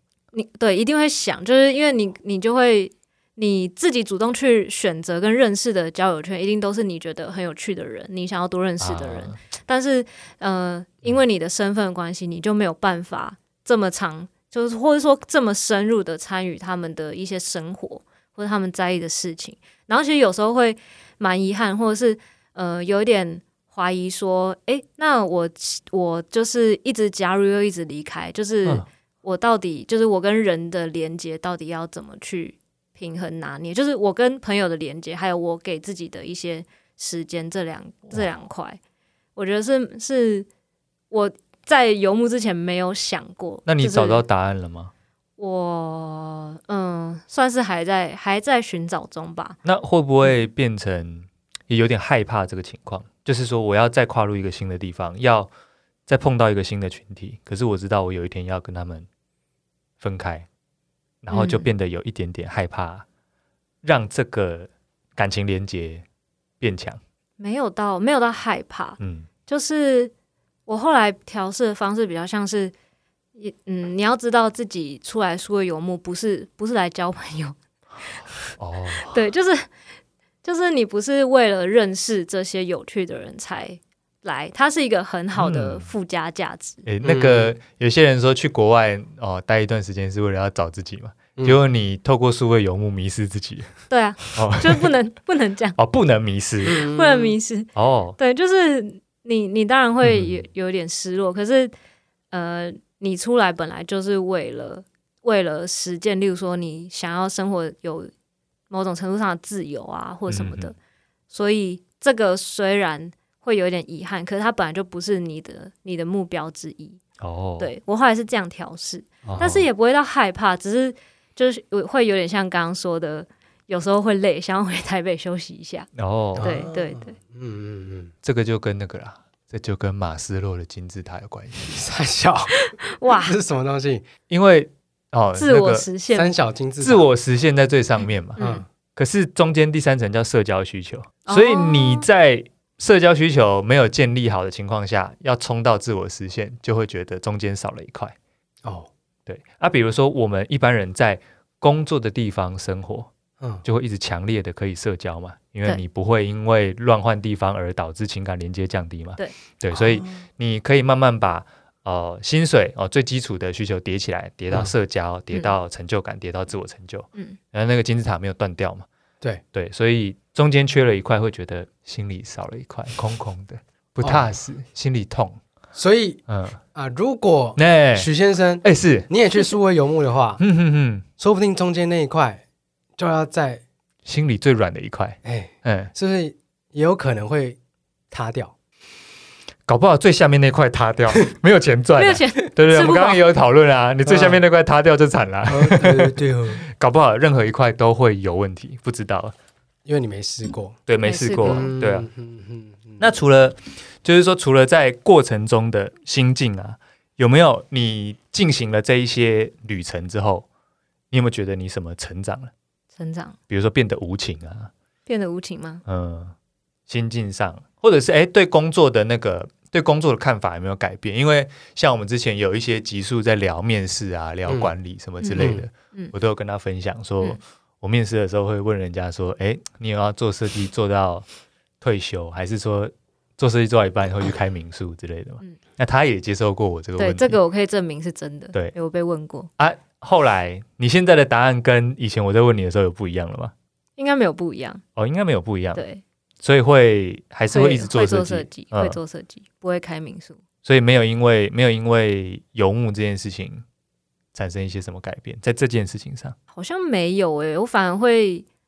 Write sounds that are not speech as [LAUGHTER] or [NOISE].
你对一定会想，就是因为你你就会你自己主动去选择跟认识的交友圈，一定都是你觉得很有趣的人，你想要多认识的人。啊嗯但是呃，因为你的身份关系，你就没有办法这么长，就是或者说这么深入的参与他们的一些生活或者他们在意的事情。然后其实有时候会蛮遗憾，或者是呃有一点怀疑说，诶，那我我就是一直加入又一直离开，就是。嗯我到底就是我跟人的连接到底要怎么去平衡拿捏？就是我跟朋友的连接，还有我给自己的一些时间，这两这两块，我觉得是是我在游牧之前没有想过。那你就是找到答案了吗？我嗯，算是还在还在寻找中吧。那会不会变成也有点害怕这个情况？就是说，我要再跨入一个新的地方，要再碰到一个新的群体，可是我知道我有一天要跟他们分开，然后就嗯变得有一点点害怕，让这个感情连接变强。没有到没有到害怕，嗯，就是我后来调试的方式比较像是，也嗯，你要知道自己出来说游牧不是不是来交朋友，哦，对，就是就是你不是为了认识这些有趣的人才来，它是一个很好的嗯附加价值。诶，那个、有些人说去国外哦待一段时间是为了要找自己嘛，结 [LAUGHS] 果你透过数位游牧迷失自己，对啊，哦就是不能不 [LAUGHS] 能这样，哦，不能迷失嗯不能迷失。哦，对，就是你你当然会有嗯有点失落，可是呃，你出来本来就是为了为了实践，例如说你想要生活有某种程度上的自由啊，或什么的，嗯所以这个虽然。会有一点遗憾，可是它本来就不是你的你的目标之一。哦，对我后来是这样调试，哦，但是也不会到害怕，只是就是有会有点像刚刚说的，有时候会累，想要回台北休息一下。哦，对啊对对，嗯嗯嗯，这个就跟那个啦，这就跟马斯洛的金字塔有关系，三小哇，这是什么东西？ [LAUGHS] 因为哦，自我那个实现，三小金字塔自我实现在最上面嘛，嗯哦嗯可是中间第三层叫社交需求，所以你在社交需求没有建立好的情况下，要冲到自我实现，就会觉得中间少了一块。哦对啊，比如说我们一般人在工作的地方生活，嗯就会一直强烈的可以社交嘛，因为对你不会因为乱换地方而导致情感连接降低嘛。对哦所以你可以慢慢把呃薪水哦、最基础的需求叠起来，叠到嗯社交，叠到成就感，叠到自我成就。嗯，然后那个金字塔没有断掉嘛。对对，所以中间缺了一块，会觉得心里少了一块，空空的，不哦踏实，心里痛。所以嗯，啊，如果啊那、 [LAUGHS] 许先生哎、是，你也去苏维游牧的话，嗯哼哼，说不定中间那一块就要在心里最软的一块，哎，嗯，是不是也有可能会塌 [LAUGHS] 掉？搞不好最下面那块塌 [LAUGHS] 掉，没有钱赚、啊，没有钱，对对，我吃不们刚饱刚也有讨论啊，你最下面那块塌掉就惨了，哦对对对哦，搞不好任何一块都会有问题，不知道，因为你没试过，对，没没试试过过，嗯 [LAUGHS] 对啊。，嗯嗯嗯那除了就是说，除了在过程中的心境啊，有没有你进行了这一些旅程之后，你有没有觉得你什么成长了？成长比如说变得无情啊，变得无情吗？嗯，心境上，或者是哎对工作的那个对工作的看法有没有改变？因为像我们之前有一些集数在聊面试啊、聊嗯管理什么之类的，嗯嗯我都有跟他分享说，嗯我面试的时候会问人家说，哎，你有要做设计做到退休，还是说做设计做到一半会去开民宿之类的嘛？嗯那他也接受过我这个问对，题。这个我可以证明是真的。对有被问过，后来你现在的答案跟以前我在问你的时候有不一样了吗？应该没有不一样。哦，应该没有不一样，对，所以会还是所会以一直做设设计，计，嗯会做设计，不会开民宿。所以没有因为没有因为游牧这件事情产生一些什么改变，在这件事情上，欸好像没有诶、我反而会，